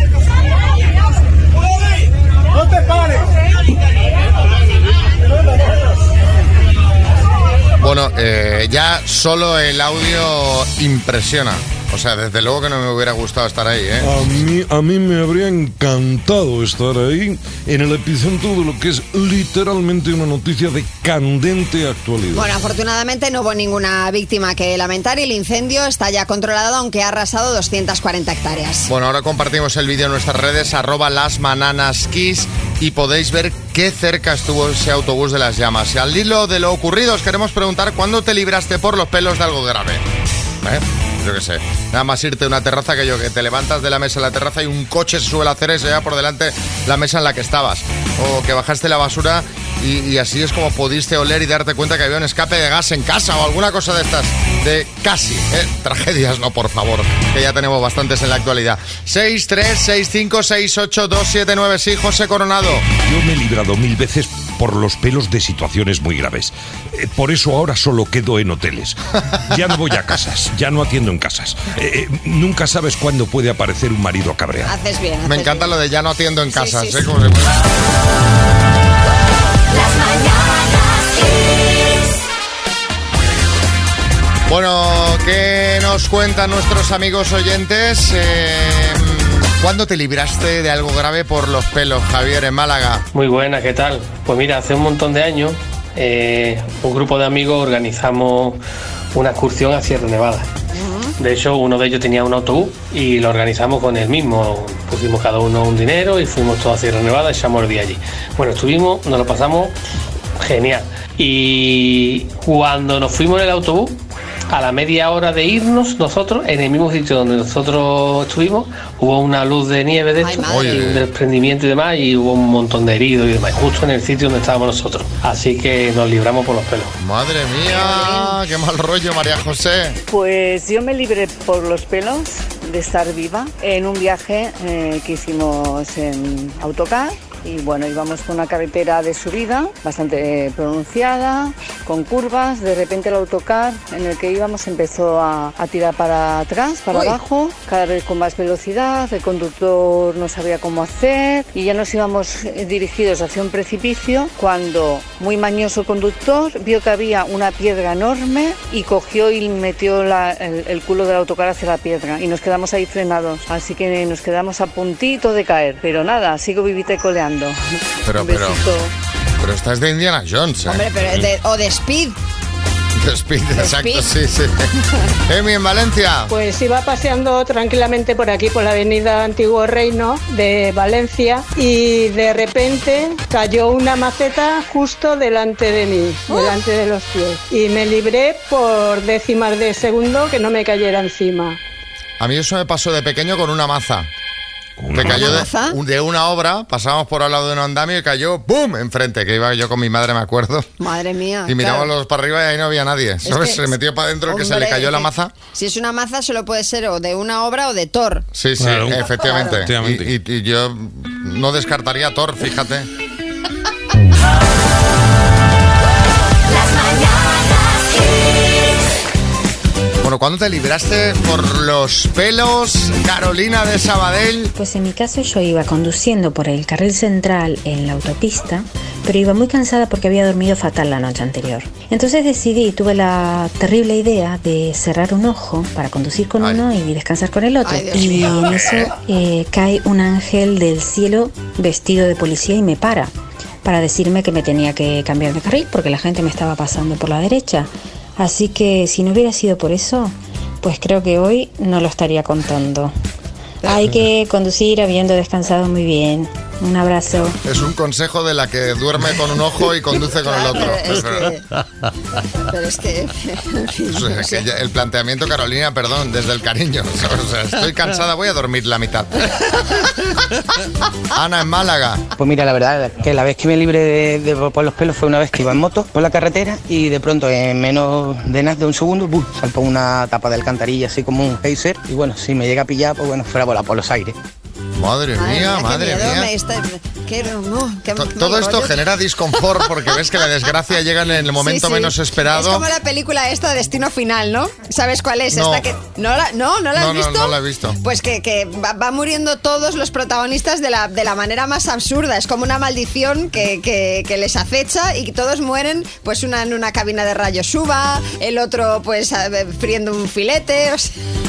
¡No te pares! Bueno, eh, ya solo el audio impresiona. O sea, desde luego que no me hubiera gustado estar ahí, ¿eh? A mí, a mí me habría encantado estar ahí en el epicentro de lo que es literalmente una noticia de candente actualidad. Bueno, afortunadamente no hubo ninguna víctima que lamentar y el incendio está ya controlado, aunque ha arrasado 240 hectáreas. Bueno, ahora compartimos el vídeo en nuestras redes, arroba las kiss, y podéis ver qué cerca estuvo ese autobús de las llamas. Y al hilo de lo ocurrido, os queremos preguntar cuándo te libraste por los pelos de algo grave. ¿Eh? Yo qué sé. Nada más irte a una terraza que yo, que te levantas de la mesa en la terraza y un coche se sube a la acera y se lleva por delante la mesa en la que estabas. O que bajaste la basura y, y así es como pudiste oler y darte cuenta que había un escape de gas en casa o alguna cosa de estas. De casi, ¿eh? Tragedias, no, por favor, que ya tenemos bastantes en la actualidad. 6, 3, 6, 5, 6, 8, 2, 7, 9, sí, José Coronado. Yo me he librado mil veces por los pelos de situaciones muy graves. Eh, Por eso ahora solo quedo en hoteles. Ya no voy a casas, ya no atiendo en casas. Eh, eh, nunca sabes cuándo puede aparecer un marido cabreado. Haces bien. Me encanta bien. lo de ya no atiendo en Sí, casa. sí, ¿eh? sí. Como se- Las mañanas Bueno, ¿qué nos cuentan nuestros amigos oyentes? Eh, ¿Cuándo te libraste de algo grave por los pelos, Javier, en Málaga? Muy buena, ¿qué tal? Pues mira, hace un montón de años eh, un grupo de amigos organizamos una excursión a Sierra Nevada. De hecho, uno de ellos tenía un autobús y lo organizamos con él mismo. Pusimos cada uno un dinero y fuimos todos a Sierra Nevada y echamos el día allí. Bueno, estuvimos, nos lo pasamos genial. Y cuando nos fuimos en el autobús, a la media hora de irnos nosotros, en el mismo sitio donde nosotros estuvimos, hubo una luz de nieve de esto, un desprendimiento y demás, y hubo un montón de heridos y demás, justo en el sitio donde estábamos nosotros. Así que nos libramos por los pelos. Madre mía, qué mal rollo, María José. Pues yo me libré por los pelos de estar viva en un viaje eh, que hicimos en autocar. Y bueno, íbamos por una carretera de subida bastante pronunciada, con curvas. De repente el autocar en el que íbamos empezó a, a tirar para atrás, para Uy. abajo, cada vez con más velocidad. El conductor no sabía cómo hacer y ya nos íbamos eh, dirigidos hacia un precipicio cuando, muy mañoso el conductor, vio que había una piedra enorme y cogió y metió la- el, el culo del autocar hacia la piedra y nos quedamos ahí frenados. Así que nos quedamos a puntito de caer. Pero nada, sigo vivite coleando. Pero, pero-. Pero esta es de Indiana Jones, ¿eh? Hombre, pero de- o de Speed. De Speed, exacto, Speed. sí, sí. Emi, en Valencia. Pues iba paseando tranquilamente por aquí, por la avenida Antiguo Reino de Valencia, y de repente cayó una maceta justo delante de mí, delante de los pies. Y me libré por décimas de segundo que no me cayera encima. A mí eso me pasó de pequeño con una maza. Una que cayó de, de una obra, pasábamos por al lado de un andamio y cayó ¡pum! enfrente, que iba yo con mi madre, me acuerdo. Madre mía. Y miramos Ah, claro. los para arriba y ahí no había nadie. Es ¿Sabes? que- se metió para adentro que se le cayó la maza. Si es una maza, solo puede ser o de una obra o de Thor. Sí, sí, Claro. efectivamente. Efectivamente. Y, y- y yo no descartaría a Thor, fíjate. Bueno, ¿cuándo te libraste por los pelos, Carolina de Sabadell? Pues en mi caso yo iba conduciendo por el carril central en la autopista, pero iba muy cansada porque había dormido fatal la noche anterior. Entonces decidí, tuve la terrible idea de cerrar un ojo para conducir con Ay. uno y descansar con el otro. Ay, y en eso eh, cae un ángel del cielo vestido de policía y me para para decirme que me tenía que cambiar de carril porque la gente me estaba pasando por la derecha. Así que si no hubiera sido por eso, pues creo que hoy no lo estaría contando. Hay que conducir habiendo descansado muy bien. Un abrazo. Es un consejo de la que duerme con un ojo y conduce con el otro. pero es que- Pero es que, en fin, O sea, no sé. que el planteamiento, Carolina, perdón, desde el cariño. O sea, estoy cansada, voy a dormir la mitad. Ana, en Málaga. Pues mira, la verdad que la vez que me libré de, de- por los pelos fue una vez que iba en moto por la carretera y de pronto en menos de nada de un segundo ¡bum! saltó una tapa de alcantarilla así como un geyser y bueno, si me llega a pillar, pues bueno, fuera a volar por los aires. Madre mía, madre mía. me está- qué- no, qué- To- no, Todo esto yo- genera disconfort porque ves que la desgracia llega en el momento Sí, sí. menos Es esperado. como la película esta, Destino Final, ¿no? ¿Sabes cuál es? No. Esta que, ¿no, la, no, ¿no la has No, visto? no la he visto. Pues que, que va, va muriendo todos los protagonistas de la, de la manera más absurda. Es como una maldición que, que- que les acecha y que todos mueren, pues una en una cabina de rayos suba, el otro pues a- friendo un filete. o sea-